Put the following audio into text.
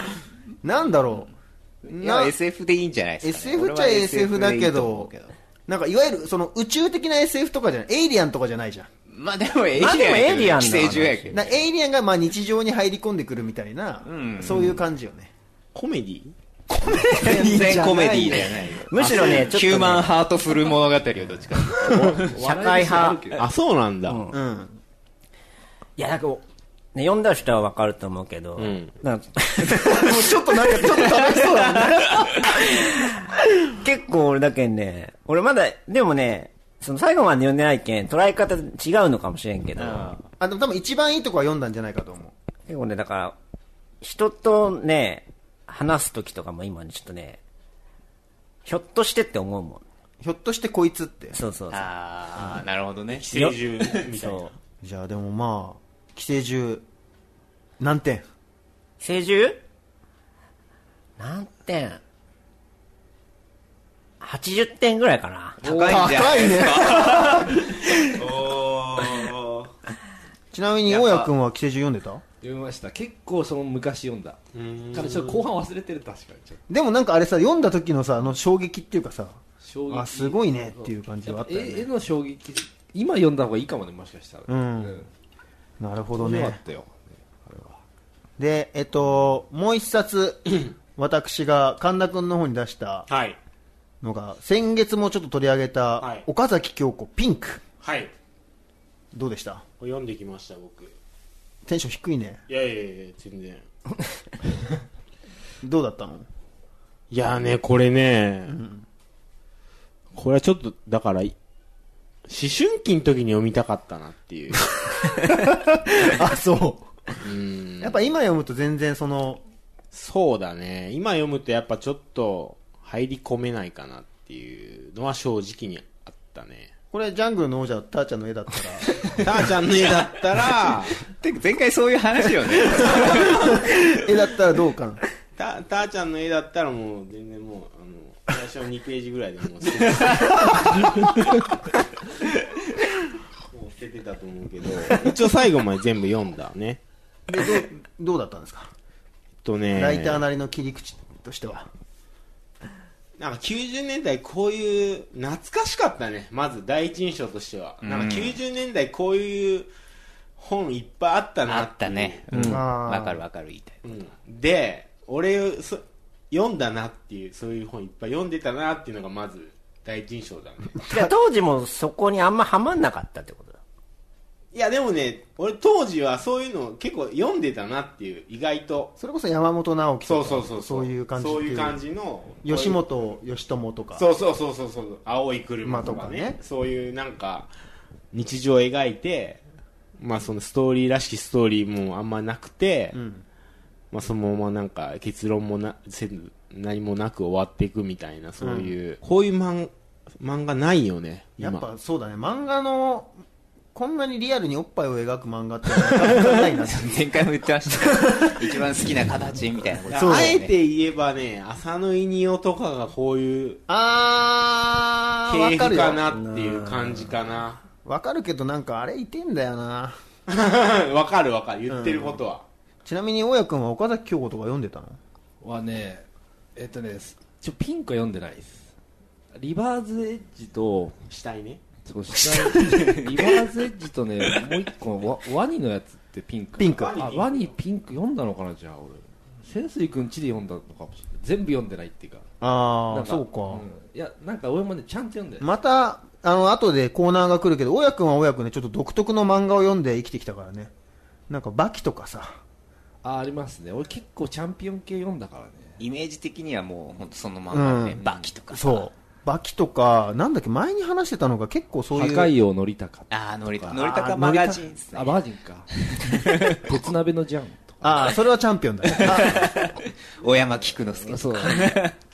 なんだろう。いやな SF でいいんじゃないですか、 SF っちゃ SF だけど俺は SF でいいと思う、なんかいわゆるその宇宙的な SF とかじゃない、エイリアンとかじゃないじゃん。まあでもエイリまアあンでもエイリアンだ寄生獣やけどなエイリアンがまあ日常に入り込んでくるみたいな、そういう感じよね。コメディ全然コメディーじゃないよむしろね、ちょっとね、ヒューマンハートフル物語をどっちか社会派。あ、そうなんだ。うんうん。いや、なんか、ね、読んだ人はわかると思うけど、んなんか もうちょっとなんか、ちょっと楽しそうだな。結構俺だけんね、俺まだ、でもね、その最後まで読んでないけん、捉え方違うのかもしれんけど、あ、でも多分一番いいとこは読んだんじゃないかと思う。結構ね、だから、人とね、話すときとかも今ね、ちょっとね、ひょっとしてって思うもん。ひょっとしてこいつって。そうそうそう。ああ、なるほどね。寄生獣みたいそうな。じゃあでもまあ、寄生獣、何点成獣何点 ?80 点ぐらいかな。高いんじゃないですか。ちなみに、大家くんは寄生獣読んでた読みました結構その昔読んだからちょっと後半忘れてる確かにちょっとでもなんかあれさ、読んだ時のさ、あの衝撃っていうかさ、衝撃あ、すごいねっていう感じはあやっったぱよ絵ね。絵の衝撃今読んだ方がいいかもねもしかしたらうんなるほど面白かねっ。たよで、えっと、もう一冊、 私が神田くんの方に出したはい。のが、先月もちょっと取り上げはたい、岡崎京子、ピンク。はい。どうでしたこれ読んできました、僕。いテンション低いね。やいやいや、全然。どうだったのいやーね、これね、これはちょっと、だから、い思春期の時に読みたかったなって いう。あ、そうう。ん。やっぱ今読むと全然その、そうだね。今読むとやっぱちょっと入り込めないかなっていうのは正直にあったね。これジャングルの王者、ターちゃんの絵だったら、たーちゃんの絵だったら、てか前回そういう話よね。絵だったらどうかな。た、たーちゃんの絵だったらもう全然もう、あの、最初2ページぐらいでもう捨ててもう捨ててたと思うけど、一応最後まで全部読んだね。でどうどうだったんですか、えっとね、ライターなりの切り口としては。なんか90年代こういう、懐かしかったね。まず第一印象としては。なんか90年代こういう本いっぱいあったなあっていうったね。うんん。あーわかるわかる言いたい。うん。で、俺、そ読んだなっていう、そういう本いっぱい読んでたなっていうのがまず第一印象 だね。じ ゃあ当時もそこにあんまハマんなかったってことだ。いや、でもね、俺当時はそういうの結構読んでたなっていう、意外と。それこそ山本直樹そとうか、そうそう。そういう感じってそういいうう感じの。吉本義朝とか、そうそうそうそうそう青い車とかね,、まあとかねそういうなんか日常を描いてまあそのストーリーらしきストーリーもあんまなくて、んまあそのままなんか結論もなせず何もなく終わっていくみたいなそういう、こういう漫漫画ないよねや今っぱそうだね、漫画の、こんなにリアルにおっぱいを描く漫画ってなかなかな いな前回も言ってました。一番好きな形みたいなこと。あえて言えばね浅野いにおとかがこういうあー、系わか譜るかよ。なっていう感じかな わかるけど、なんかあれいてんだよな。わかるわかる言ってることは、ちなみに、大家くんは岡崎京子とか読んでたのはねえっとねすちょピンクは読んでないですリバーズエッジとしたいねその下にリバーズエッジとねもう一個のワワニのやつってピンクピンクあワニピンク読んだのかなじゃあ俺潜水君ちで読んだのかもしれない全部読んでないっていうかあなんー、そうか。んいやなんか俺もねちゃんと読んでないまた、あの、後でコーナーが来るけど、親くんは親くんでちょっと独特の漫画を読んで生きてきたからね。なんか、バキとかさ。あありますね俺結構チャンピオン系読んだからねイメージ的にはもう本当そのままねう、んバキとか。そう。。バキとか、なんだっけ、前に話してたのが結構そういう。高いよ乗りたかああ、のりた、のりたかマガジンですねあ。マージンか 鉄鍋のジャンとかああ、それ はチャンピオンだね。あ大山菊之助。そうだね